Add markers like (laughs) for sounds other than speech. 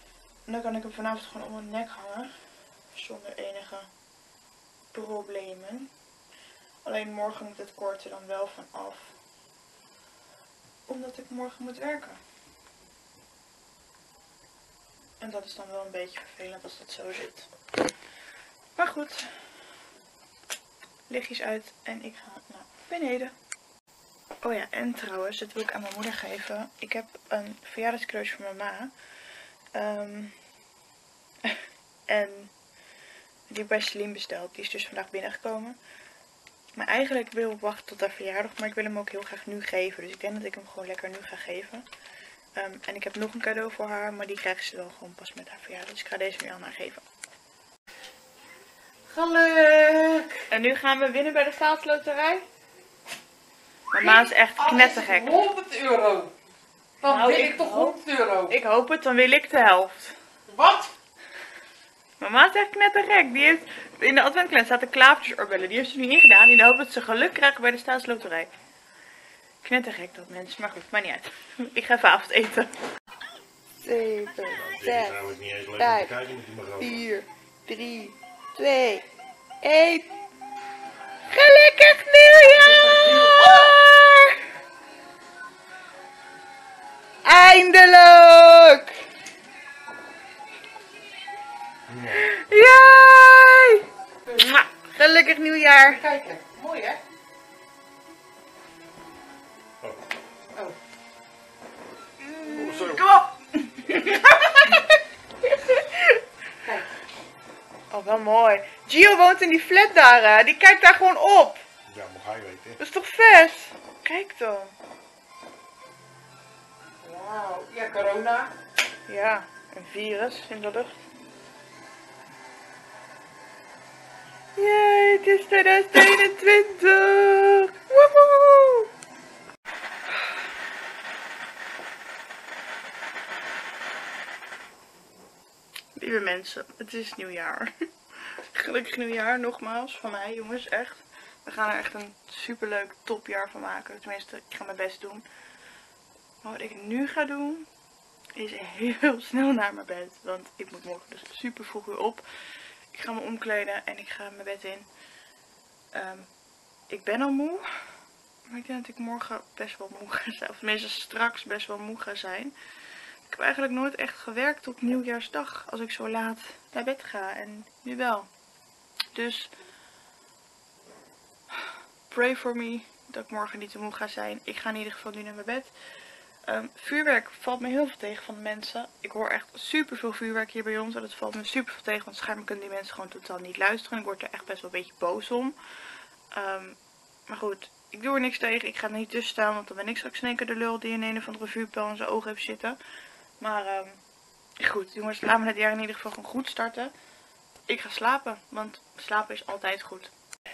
En dan kan ik hem vanavond gewoon om mijn nek hangen. Zonder enige problemen. Alleen morgen moet het koord er dan wel van af. Omdat ik morgen moet werken. En dat is dan wel een beetje vervelend als dat zo zit. Maar goed, lichtjes uit en ik ga naar beneden. Oh ja, en trouwens, dat wil ik aan mijn moeder geven. Ik heb een verjaardagscadeautje voor mama. Um, (laughs) en die heb ik bij Celine besteld. Die is dus vandaag binnengekomen. Maar eigenlijk wil ik wachten tot haar verjaardag. Maar ik wil hem ook heel graag nu geven. Dus ik denk dat ik hem gewoon lekker nu ga geven. Um, en ik heb nog een cadeau voor haar. Maar die krijgt ze dan gewoon pas met haar verjaardag. Dus ik ga deze nu aan haar geven. Geluk! En nu gaan we winnen bij de staatsloterij. Mama is echt knettergek. 100 euro. Dan nou, wil ik, toch 100 euro. Ik hoop het, dan wil ik de helft. Wat? Mama is echt knettergek. Die heeft, in de adventkalender staat de klavertjesoorbellen. Die heeft ze nu ingedaan in de hoop dat ze geluk krijgen bij de staatsloterij. Knettergek dat mensen, maar goed, maar niet uit. (laughs) Ik ga even avond eten. 7, 6, 5, 4, 3, 2, 1. Gelukkig nieuwjaar! (laughs) Eindelijk! Gelukkig nieuwjaar! Kijk, mooi hè? Oh. Oh. Kom op! (laughs) Oh, wel mooi. Gio woont in die flat daar, hè? Die kijkt daar gewoon op. Ja, mag hij weten. Dat is toch vet? Kijk dan. Wauw. Ja, corona. Ja, een virus in de lucht. Jee, het is 2021. Woehoe! Lieve mensen, het is nieuwjaar. (laughs) Gelukkig nieuwjaar, nogmaals, van mij jongens, echt. We gaan er echt een superleuk topjaar van maken. Tenminste, ik ga mijn best doen. wat ik nu ga doen is heel (laughs) snel naar mijn bed. Want ik moet morgen dus super vroeg weer op. Ik ga me omkleden en ik ga mijn bed in. Ehm, ik ben al moe. Maar ik denk dat ik morgen best wel moe ga zijn. Of tenminste straks best wel moe ga zijn. Ik heb eigenlijk nooit echt gewerkt op nieuwjaarsdag. Als ik zo laat naar bed ga. En nu wel. Dus pray for me dat ik morgen niet te moe ga zijn. Ik ga in ieder geval nu naar mijn bed. Um, vuurwerk valt me heel veel tegen van de mensen. Ik hoor echt super veel vuurwerk hier bij ons. En dat valt me super veel tegen. Want schijnbaar kunnen die mensen gewoon totaal niet luisteren. Ik word er echt best wel een beetje boos om. Um, maar goed, ik doe er niks tegen. Ik ga er niet tussen staan. Want dan ben ik straks in de lul die in een of andere vuurpijl in zijn ogen heeft zitten. Maar um, goed, jongens, laten we het jaar in ieder geval gewoon goed starten. Ik ga slapen. Want slapen is altijd goed.